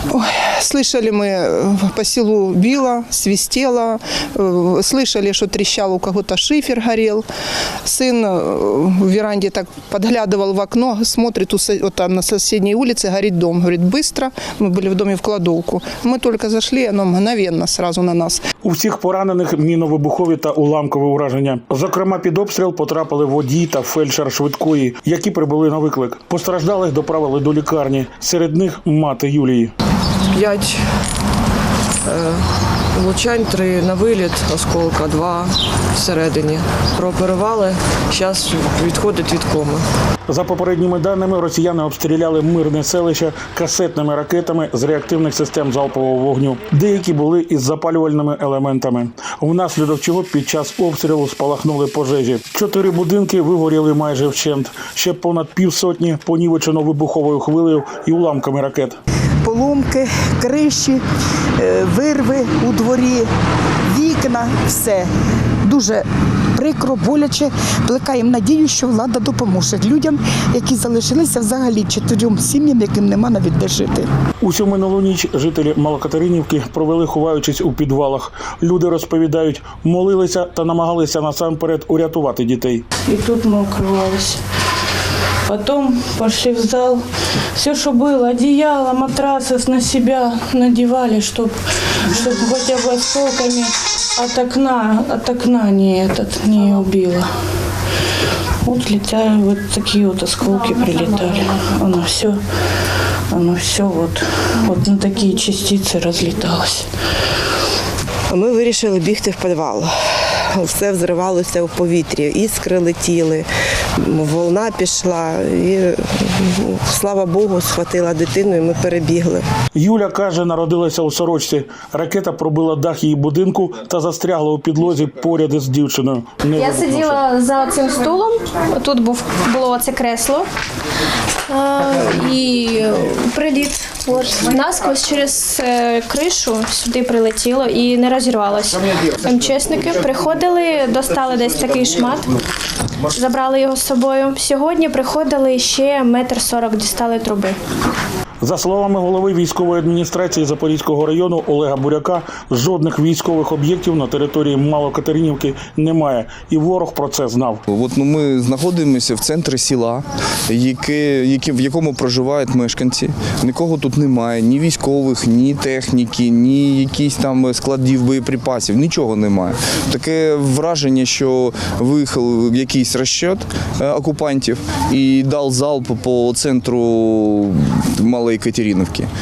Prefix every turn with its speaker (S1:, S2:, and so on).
S1: Ой, слышали мы э, по селу било, свистело, э, слышали, что трещал у кого-то шифер горел. Сын э, в веранде так подглядывал в окно, смотрит, вот там на соседней улице горит дом. Говорит, быстро, мы были в доме в кладовку. Мы только зашли, оно мгновенно сразу на нас.
S2: У всіх поранених міновибухові та уламкове ураження. Зокрема, під обстріл потрапили водій та фельдшер швидкої, які прибули на виклик. Постраждалих доправили до лікарні. Серед них мати Юлії.
S3: П'ять е, влучань, три на виліт, осколка, два всередині. Прооперували, зараз відходить від коми.
S2: За попередніми даними, росіяни обстріляли мирне селище касетними ракетами з реактивних систем залпового вогню. Деякі були із запалювальними елементами. Внаслідок чого під час обстрілу спалахнули пожежі. Чотири будинки вигоріли майже вщент. Ще понад півсотні понівечено вибуховою хвилею і уламками ракет.
S4: Поломки, криші, е, вирви у дворі, вікна, все. Дуже прикро, боляче. Плекаємо надію, що влада допоможе людям, які залишилися взагалі чотирьом сім'ям, яким нема навіть де жити.
S2: Усю минулу ніч жителі Малокатеринівки провели, ховаючись у підвалах. Люди розповідають, молилися та намагалися насамперед урятувати дітей.
S5: И тут мы укрывались. Потом пошли в зал. Все, что было, одеяло, матрасы на себя надевали, чтобы чтоб хотя бы осколками от окна, от окна не, этот, не убило. Вот летали, вот такие вот осколки прилетали. Оно все, оно все вот, вот на такие частицы разлеталось.
S6: Ми вирішили бігти в підвал. Все взривалося в повітрі, іскри летіли, волна пішла, і слава Богу, схватила дитину, і ми перебігли.
S2: Юля каже, народилася у сорочці. Ракета пробила дах її будинку та застрягла у підлозі поряд із дівчиною. Не
S7: Я
S2: вибухнувши.
S7: сиділа за цим стулом. Тут був було це кресло. І приліт насквозь через е, кришу сюди прилетіло і не розірвалося. МЧСники приходили, достали десь такий шмат, забрали його з собою. Сьогодні приходили ще метр сорок, дістали труби.
S2: За словами голови військової адміністрації Запорізького району Олега Буряка, жодних військових об'єктів на території Малокатеринівки немає, і ворог про це знав.
S8: От ну ми знаходимося в центрі села, яке, яке, в якому проживають мешканці. Нікого тут немає, ні військових, ні техніки, ні якісь там складів боєприпасів, нічого немає. Таке враження, що виїхав якийсь розчет е, окупантів і дав залп по центру Малої Катериновки.